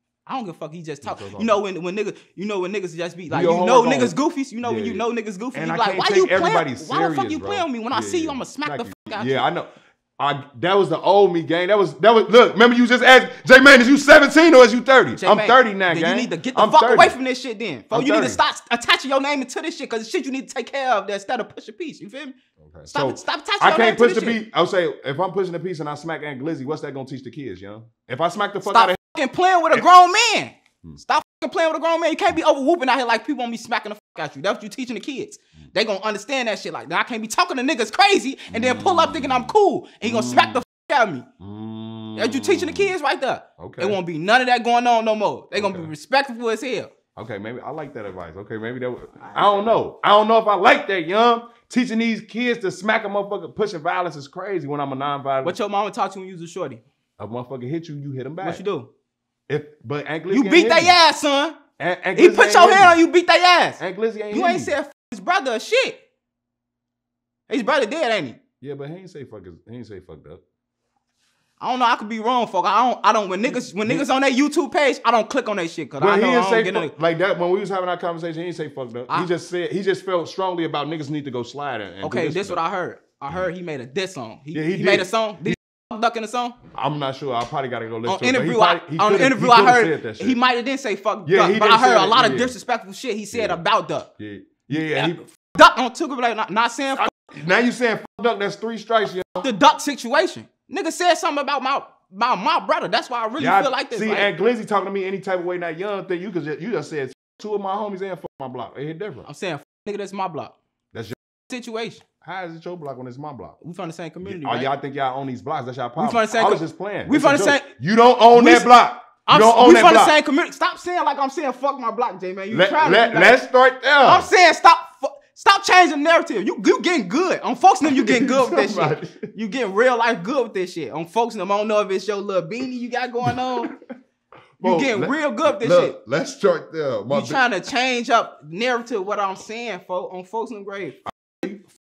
I don't give a fuck. He just talk. so You know when when niggas, you know when niggas just be like, you know niggas goofies. You know when you Yeah. know niggas goofy. And you I like, can't why take you playing? everybody Why the fuck serious, you bro. playing on me? When I Yeah, see you, yeah. I'ma smack the Smack fuck you. out Yeah, you. I know. I that was the old me gang. That was that was look. Remember you just asked Jay Man, is you 17 or is you 30? I'm 30 now, gang. You need to get the I'm fuck 30. away from this shit then. I'm you need to 30. stop attaching your name into this shit because shit you need to take care of that instead of push a piece. You feel me? Okay. Stop, so stop attaching I your can't to push this the shit. beat. I'll say if I'm pushing the piece and I smack Ant Glizzy, what's that gonna teach the kids, young? If I smack the fuck Stop out of fucking playing with a grown man. Hmm. Stop fucking playing with a grown man. You can't be over whooping out here like people want me smacking the fuck out you. That's what you teaching the kids. They gonna understand that shit. Like, now I can't be talking to niggas crazy and then pull up thinking I'm cool and he gonna smack the fuck out of me. Mm, you teaching the kids right there. Okay. It won't be none of that going on no more. They gonna Okay. be respectful as hell. Okay, maybe I like that advice. Okay, maybe that. would- I don't know. I don't know if I like that, young. Teaching these kids to smack a motherfucker, pushing violence is crazy. When I'm a non-violent, What your mama taught you when you was a shorty? a motherfucker hit you, you hit him back. What you do? If but You beat their ass, son. He put your hand on you, beat their ass. Ant Glizzy ain't. You ain't said f- his brother shit. His brother dead, ain't he? Yeah, but he ain't say fuck. His, he ain't say fucked up. I don't know. I could be wrong, fuck. I don't. I don't. When niggas when niggas on that YouTube page, I don't click on that shit because Well, I know I didn't don't say fuck, like that when we was having our conversation. He didn't say fucked up. I- he just said he just felt strongly about niggas need to go slide and, and Okay, this this what. I heard. I heard he made a diss song. He, Yeah, he he, made a song. Did he duck in the song? I'm not sure. I probably gotta go listen On to it. interview, he probably, I, on the interview, he I heard said that shit. he might have didn't say fuck Yeah, duck, he but I heard a lot of yeah. disrespectful shit he said Yeah. about duck. Yeah, yeah, yeah. He, Duck on Tugger like not, not saying fuck now you saying fuck duck? That's three strikes. Yeah. the duck situation. Nigga said something about my about my brother. That's why I really Yeah, I- feel like this. See, like, and Glizzy talking to me any type of way. That young thing, you could just, you just said two of my homies and fuck my block. It hit different. I'm saying, nigga, that's my block. That's your- situation. How is it your block when it's my block? We from the same community, Oh, right? y'all think y'all own these blocks? That's y'all problem. from the same I was just playing. we from the same- You don't own We that s- block. You I'm, don't own we that from block. the same community. Stop saying like I'm saying fuck my block, J man. You Let, trying let, to like- let's start there. I'm saying stop. Stop changing the narrative. You you getting good. On folks them, you getting good with this shit. You getting real life good with this shit. On folks them, I don't know if it's your little beanie you got going on. You getting let- real good with this Look, shit. let's start there. My You trying to change up narrative what I'm saying, folks, on folks in the grave.